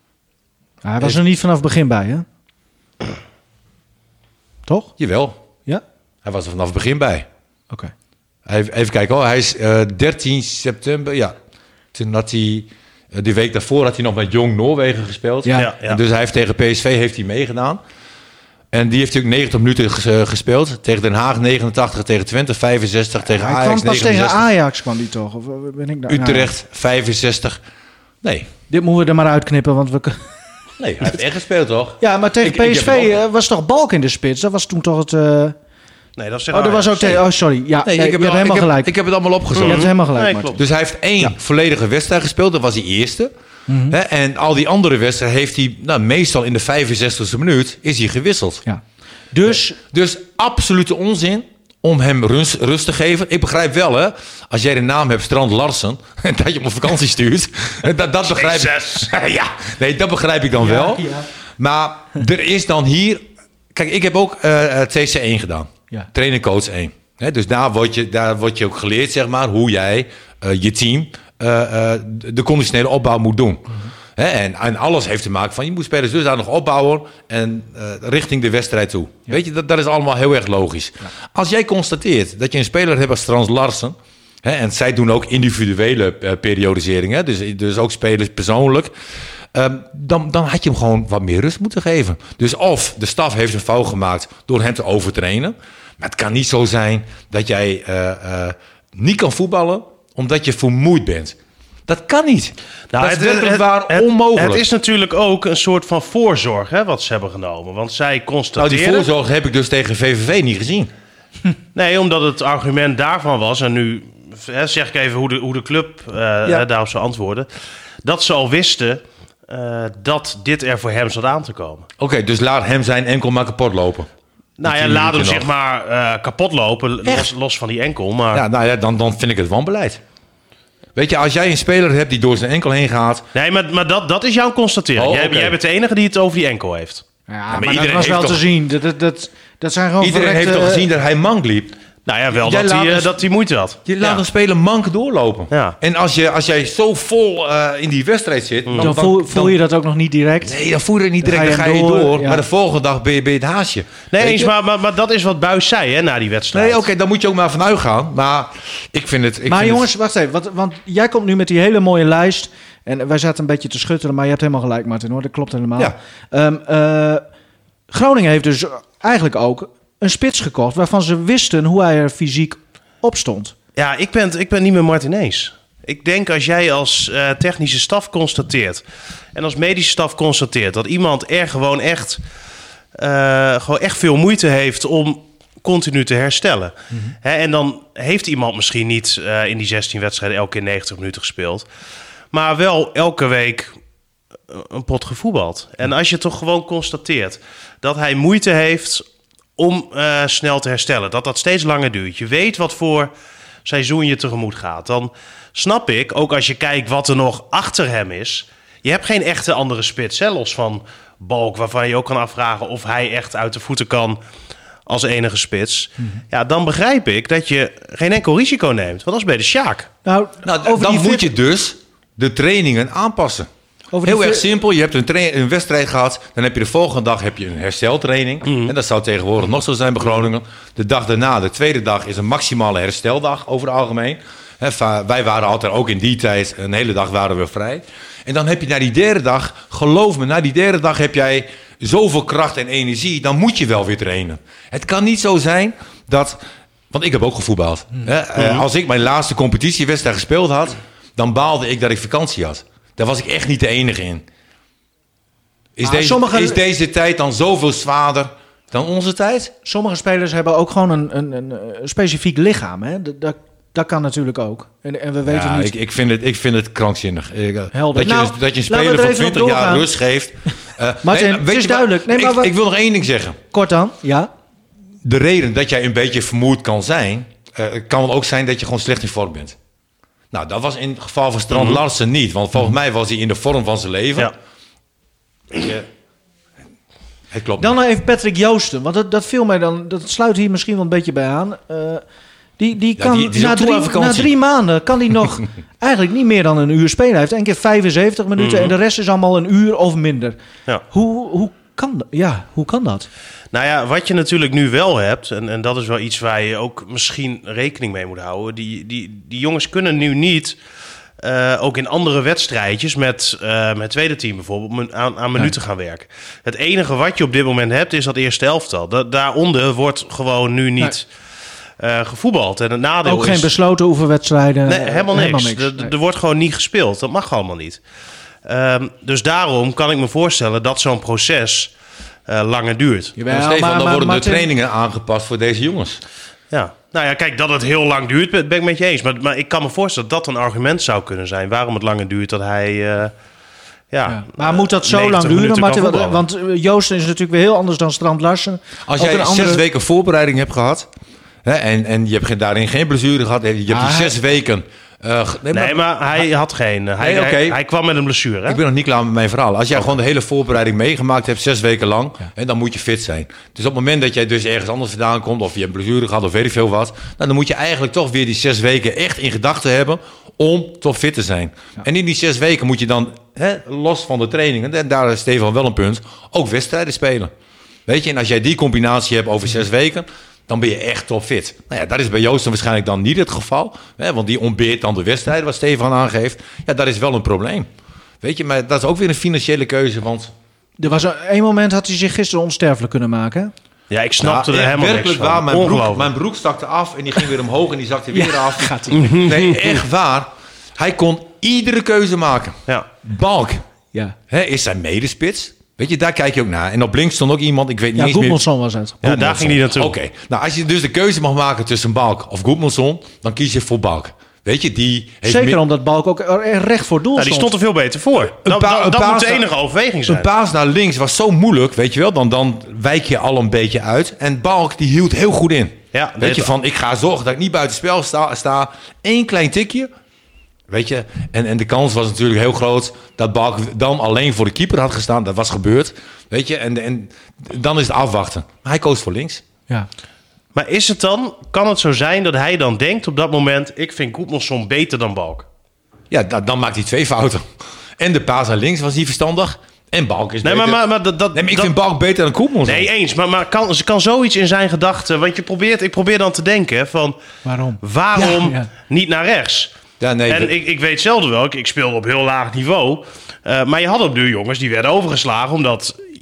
Ah, Hij was er niet vanaf het begin bij, hè? Toch? Jawel, Ja? hij was er vanaf het begin bij. Oké. Hij- Even kijken, oh, hij is eh, 13 september. Ja, toen had hij. eh, Die week daarvoor had hij nog met Jong Noorwegen gespeeld. Ja. Ja, ja. En dus hij heeft tegen PSV heeft hij meegedaan. En die heeft natuurlijk 90 minuten ges- eh, gespeeld. Tegen Den Haag 89, tegen Twente 65, tegen Hij Ajax kwam pas tegen 69. Ajax, kwam die toch? Of eh, ben ik daar? Utrecht 65. Nee, Nou, dit moeten we er maar uitknippen, want we... kun- nee, hij heeft echt gespeeld toch? Ja, maar tegen Ik- ik heb PSV hem ook. eh, was toch Balk in de spits? Dat was toen toch het... eh, Nee, dat is Oh, dat was ook tegen... Oh, sorry. Ja, Nee, eh, je het hebt al- helemaal ik heb- gelijk. Ik heb het allemaal Je opgezocht. hebt helemaal gelijk, Nee, Martin. klopt. Dus hij heeft één volledige wedstrijd gespeeld. Dat was die eerste. Mhm. Hè, en al die andere wedstrijden heeft hij... Nou, meestal in de 65e minuut is hij gewisseld. Ja. Dus, Dus absolute onzin om hem rust, rust te geven. Ik begrijp wel, hè. Als jij de naam hebt Strand Larsen... en dat je hem op vakantie stuurt... dat, dat begrijp ik. ja, nee, dat begrijp ik dan wel. ja. Maar er is dan hier... Kijk, ik heb ook eh, eh, TC1 gedaan. Ja. Trainer coach 1. Hè, dus daar word, je, daar word je ook geleerd, zeg maar, hoe jij eh, je team eh, eh, de conditionele opbouw moet doen. Mhm. Hè, en, en alles heeft te maken van je moet spelers dus daar nog opbouwen en eh, richting de wedstrijd toe. Weet je, dat, dat is allemaal heel erg logisch. Als jij constateert dat je een speler hebt als Trans Larsen. Hè, en zij doen ook individuele eh, periodiseringen. hè, Dus, dus ook spelers persoonlijk. Ehm, dan, dan had je hem gewoon wat meer rust moeten geven. Dus of de staf heeft een fout gemaakt door hem te overtrainen. Maar het kan niet zo zijn dat jij eh, eh, niet kan voetballen omdat je vermoeid bent. Dat kan niet. dat is werkelijk waar onmogelijk. Nou, Het is natuurlijk ook een soort van voorzorg hè, wat ze hebben genomen. Want zij nou, constateren... die voorzorg heb ik dus tegen VVV niet gezien. Nee, omdat het argument daarvan was... en nu hè, zeg ik even hoe de, hoe de club eh, hè, daarop zou antwoorden... dat ze al wisten eh, dat dit er voor hem zat aan te komen. Oké, dus laat hem zijn enkel maar kapot lopen. Nou ja, tien laat hem minuten zeg nog. maar eh, kapot lopen, los, Echt? los van die enkel. Maar Ja, nou ja, dan, dan vind ik het wanbeleid. Weet je, als jij een speler hebt die door zijn enkel heen gaat... Nee, maar, maar dat, dat is jouw constatering. Oh, jij, oké. jij bent de enige die het over die enkel heeft. Ja, maar maar, dat iedereen was wel heeft te toch- zien. Dat, dat, dat, dat zijn gewoon Iedereen heeft verrekte- toch gezien dat hij mank liep? Nou ja, wel Jij dat hij, laat eh, eens- dat hij moeite had. Je laat Ja. een speler mank doorlopen. Ja. En als, je, als jij zo vol eh, in die wedstrijd zit... Dan voel, voel je dat ook nog niet direct. Nee, dan voer je niet direct, dan ga je, door. ja. Maar de volgende dag ben je, ben je het haasje. Nee, Weet eens, je? maar, maar, maar dat is wat Buis zei hè, na die wedstrijd. Nee, oké, dan moet je ook maar vanuit gaan. Maar ik vind het... Ik maar vind jongens, het- wacht even. Wat, want jij komt nu met die hele mooie lijst. En wij zaten een beetje te schutteren, maar je hebt helemaal gelijk, Martin. Hoor. Dat klopt helemaal. Ja. Ehm, eh, Groningen heeft dus eigenlijk ook een spits gekocht... waarvan ze wisten hoe hij er fysiek op stond. Ja, ik ben, ik ben niet meer Martinez. Ik denk als jij als eh, technische staf constateert en als medische staf constateert dat iemand er gewoon echt, eh, gewoon echt veel moeite heeft om continu te herstellen. Hè, en dan heeft iemand misschien niet eh, in die 16 wedstrijden elke keer 90 minuten gespeeld, maar wel elke week een pot gevoetbald. En als je toch gewoon constateert dat hij moeite heeft om eh, snel te herstellen, dat dat steeds langer duurt. Je weet wat voor seizoen je tegemoet gaat. Dan snap ik, ook als je kijkt wat er nog achter hem is. Je hebt geen echte andere spits, hè, los van Balk, waarvan je ook kan afvragen of hij echt uit de voeten kan als enige spits. Ja, dan begrijp ik dat je geen enkel risico neemt. Want dat is bij de Sjaak. Nou, Nou, over dan die moet fit- je dus de trainingen aanpassen. over die Heel erg fit- simpel. Je hebt een, tra- een wedstrijd gehad. Dan heb je de volgende dag heb je een hersteltraining. En dat zou tegenwoordig nog zo zijn bij Groningen. De dag daarna, de tweede dag, is een maximale hersteldag over het algemeen. Hè, va- wij waren altijd ook in die tijd, een hele dag waren we vrij. En dan heb je na die derde dag, geloof me, na die derde dag heb jij zoveel kracht en energie. Dan moet je wel weer trainen. Het kan niet zo zijn dat. Want ik heb ook gevoetbald. Hè, eh, als ik mijn laatste competitiewedstrijd gespeeld had, dan baalde ik dat ik vakantie had. Daar was ik echt niet de enige in. Is, Maar deze, sommige- is deze tijd dan zoveel zwaarder dan onze tijd? Sommige spelers hebben ook gewoon een, een, een eh, specifiek lichaam. Hè? Dat, dat, dat kan natuurlijk ook. En, en we weten Ja, niet... ik, ik, vind het, ik vind het krankzinnig. Ik, eh, Helder. Dat je, Nou, dat je een laten we er speler even van op 20 jaar doorgaan. rust geeft. Eh, Martin, maar het weet is je wat? duidelijk. Nee, maar ik, wat- ik wil nog één ding zeggen. Kort dan, ja. De reden dat jij een beetje vermoeid kan zijn... eh, kan wel ook zijn dat je gewoon slecht in vorm bent. Nou, dat was in het geval van Strand Larsen niet. Want volgens mij was hij in de vorm van zijn leven. Ja. Eh, het klopt Dan nog even Patrick Joosten, want dat, dat viel mij dan, dat sluit hier misschien wel een beetje bij aan. Eh, die, die Ja, kan die- die is na, ook toe aan drie, vakantie. na drie maanden kan hij nog eigenlijk niet meer dan een uur spelen. Hij heeft één keer 75 minuten en de rest is allemaal een uur of minder. Ja. Hoe, hoe, kan, dat- ja, hoe kan dat? Nou ja, wat je natuurlijk nu wel hebt, en, en dat is wel iets waar je ook misschien rekening mee moet houden. Die, die, die jongens kunnen nu niet, eh, ook in andere wedstrijdjes, met, eh, met het tweede team bijvoorbeeld, men- aan, aan minuten gaan werken. Het enige wat je op dit moment hebt, is dat eerste elftal. Da- daaronder wordt gewoon nu niet eh, gevoetbald. En het nadeel Ook geen is... besloten oefenwedstrijden. Nee, eh, helemaal niks. Er- Nee. Er wordt gewoon niet gespeeld. Dat mag allemaal niet. Ehm, dus daarom kan ik me voorstellen dat zo'n proces eh, langer duurt. Jawel, En Stefan, maar- dan maar worden Martin- de trainingen aangepast voor deze jongens. Ja. Nou ja, kijk, dat het heel lang duurt, ben ben ik met je eens. Maar, maar ik kan me voorstellen dat dat een argument zou kunnen zijn. Waarom het langer duurt dat hij... eh, ja, Ja. Maar moet Eh, dat zo 90 lang duren? minuten Martin? kan want, voetballen? want eh, Joosten is natuurlijk weer heel anders dan Strand Larsen. Als Ook jij een zes andere- weken voorbereiding hebt gehad... Hè, en, en je hebt geen- daarin geen blessure gehad... je hebt die Ah, hij- zes weken... eh, ge- Nee, maar hij had geen... eh, Hij, Nee, oké. hij, hij kwam met een blessure, hè? Ik ben nog niet klaar met mijn verhaal. Als jij gewoon de hele voorbereiding meegemaakt hebt, zes weken lang, hè, dan moet je fit zijn. Dus op het moment dat jij dus ergens anders vandaan komt, of je hebt blessure gehad, of weet ik veel wat, nou, dan moet je eigenlijk toch weer die zes weken echt in gedachten hebben om toch fit te zijn. En in die zes weken moet je dan, hè, los van de trainingen, en daar is Stefan wel een punt, ook wedstrijden spelen. Weet je, en als jij die combinatie hebt over zes weken, dan ben je echt topfit. Nou ja, dat is bij Joosten waarschijnlijk dan niet het geval. Hè, want die ontbeert dan de wedstrijden, wat Stefan aangeeft. Ja, dat is wel een probleem. Weet je, maar dat is ook weer een financiële keuze. Want Er was een één moment had hij zich gisteren onsterfelijk kunnen maken. hè? Ja, ik snapte Ja, er echt helemaal niks werkelijk van. waar, mijn broek, Ongelooflijk. mijn broek stakte af en die ging weer omhoog en die zakte weer af. nee, echt waar. Hij kon iedere keuze maken. Ja. Balk Ja, hè, is zijn medespits. Weet je, daar kijk je ook naar. En op links stond ook iemand, ik weet niet ja eens meer... Goedmanson was het. Ja, daar ging hij naartoe. Oké, nou als je dus de keuze mag maken tussen Balk of Goedmanson, dan kies je voor Balk. Weet je, die heeft Zeker meer- omdat Balk ook er er recht voor doel Nou, die stond er veel beter voor. dat paar- dat- een dat paar moet de sta- enige overweging zijn. Een paas naar links was zo moeilijk, weet je wel. Dan, dan wijk je al een beetje uit. En Balk die hield heel goed in. Ja, weet dit- je, van ik ga zorgen dat ik niet buiten spel sta. sta. Eén klein tikje. Weet je, en, en de kans was natuurlijk heel groot dat Balkendam alleen voor de keeper had gestaan. Dat was gebeurd. Weet je, en, en dan is het afwachten. Maar hij koos voor links. Ja. Maar is het dan, kan het zo zijn dat hij dan denkt op dat moment... ik vind Goedmanson beter dan Balk? Ja, da- dan maakt hij twee fouten. En de paas naar links was niet verstandig. En Balk is Nee, beter. maar, maar, maar dat... dat nee, maar ik dat- vind Balk beter dan Koeman. Nee, eens. Maar, maar kan, kan zoiets in zijn gedachten... Want je probeert, ik probeer dan te denken hè, van... Waarom? Waarom Ja, ja. niet naar rechts? Ja, nee, en dat- ik, ik weet zelden wel, ik, ik speelde op heel laag niveau. eh, maar je had op duur jongens die werden overgeslagen omdat